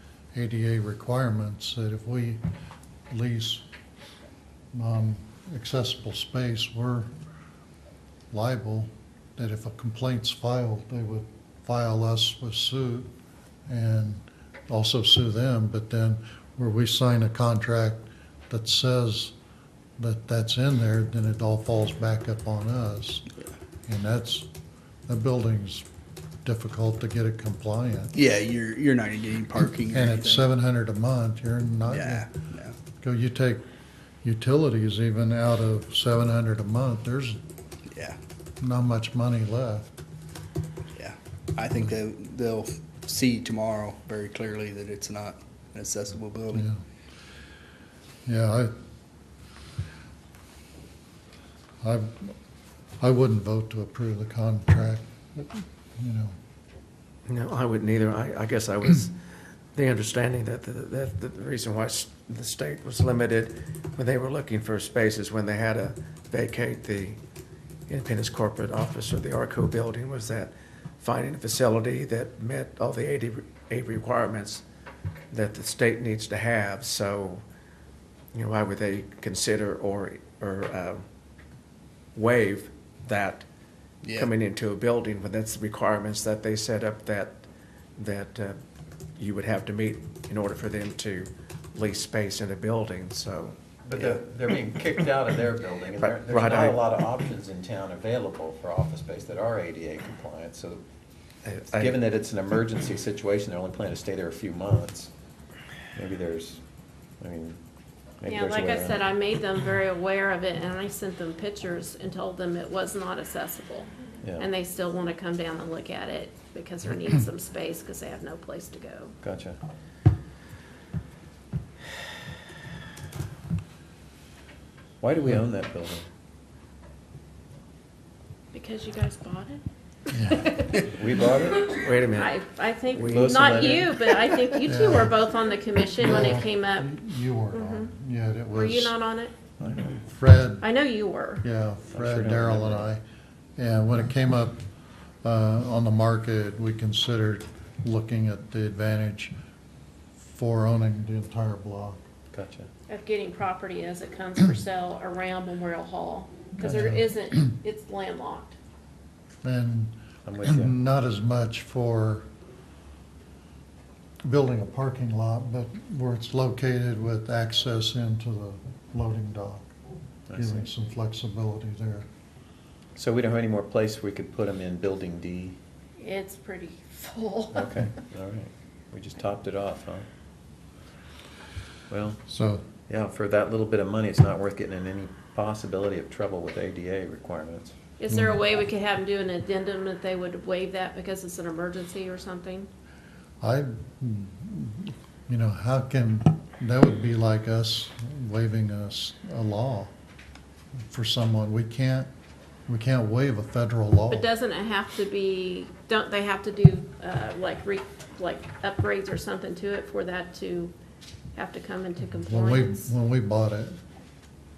ADA requirements, that if we lease um, accessible space, we're liable, that if a complaint's filed, they would file us with suit and also sue them, but then where we sign a contract that says that that's in there, then it all falls back up on us. And that's, the building's difficult to get it compliant. Yeah, you're you're not gonna get any parking. or And at anything. seven hundred a month, you're not, Yeah, yeah, go, you take utilities even out of seven hundred a month, there's yeah, not much money left. yeah. I think they they'll see tomorrow very clearly that it's not an accessible building. Yeah, Yeah, I, I, I wouldn't vote to approve the contract, you know. No, I wouldn't either. I, I guess I was, the understanding that, the- that the reason why s- the state was limited when they were looking for spaces, when they had to vacate the Independence Corporate Office or the ARCO building, was that finding a facility that met all the AD, re- AD requirements that the state needs to have. So, you know, why would they consider or, or uh, waive that Yeah. coming into a building, but that's the requirements that they set up that, that uh, you would have to meet in order for them to lease space in a building, so. But they're, they're being kicked out of their building, and there- Right, there's right, not I- a lot of options in town available for office space that are ADA compliant, so I- given that it's an emergency situation, they're only planning to stay there a few months, maybe there's, I mean, maybe Yeah, there's a like way I around said, it. I made them very aware of it and I sent them pictures and told them it was not accessible. Yeah. And they still want to come down and look at it because they need some space because they have no place to go. Gotcha. Why do we own that building? Because you guys bought it? We bought it? Wait a I, minute. I think, We- Melissa not let in. you, but I think you two Yeah. were both on the commission when it came up. Mm-hmm. You weren't on, yeah, it was. Were you not on it? I know. Fred, I know you were. yeah, sure Fred, don't Daryl and I. remember. And when it came up, uh, on the market, we considered looking at the advantage for owning the entire block. Gotcha. Of getting property as it comes for sale around Memorial Hall. Because there Gotcha. isn't, it's landlocked. And I'm with you. not as much for building a parking lot, but where it's located with access into the loading dock, I giving see. some flexibility there. So we don't have any more place we could put them in Building D? It's pretty full. Okay, all right. We just topped it off, huh? Well, So yeah, for that little bit of money, it's not worth getting in any possibility of trouble with ADA requirements. Is there a Mm. way we could have them do an addendum that they would waive that because it's an emergency or something? I, you know, how can, that would be like us waiving us a law for someone. We can't, we can't waive a federal law. But doesn't it have to be, don't they have to do, uh, like re, like upgrades or something to it for that to have to come into When we, compliance? when we bought it.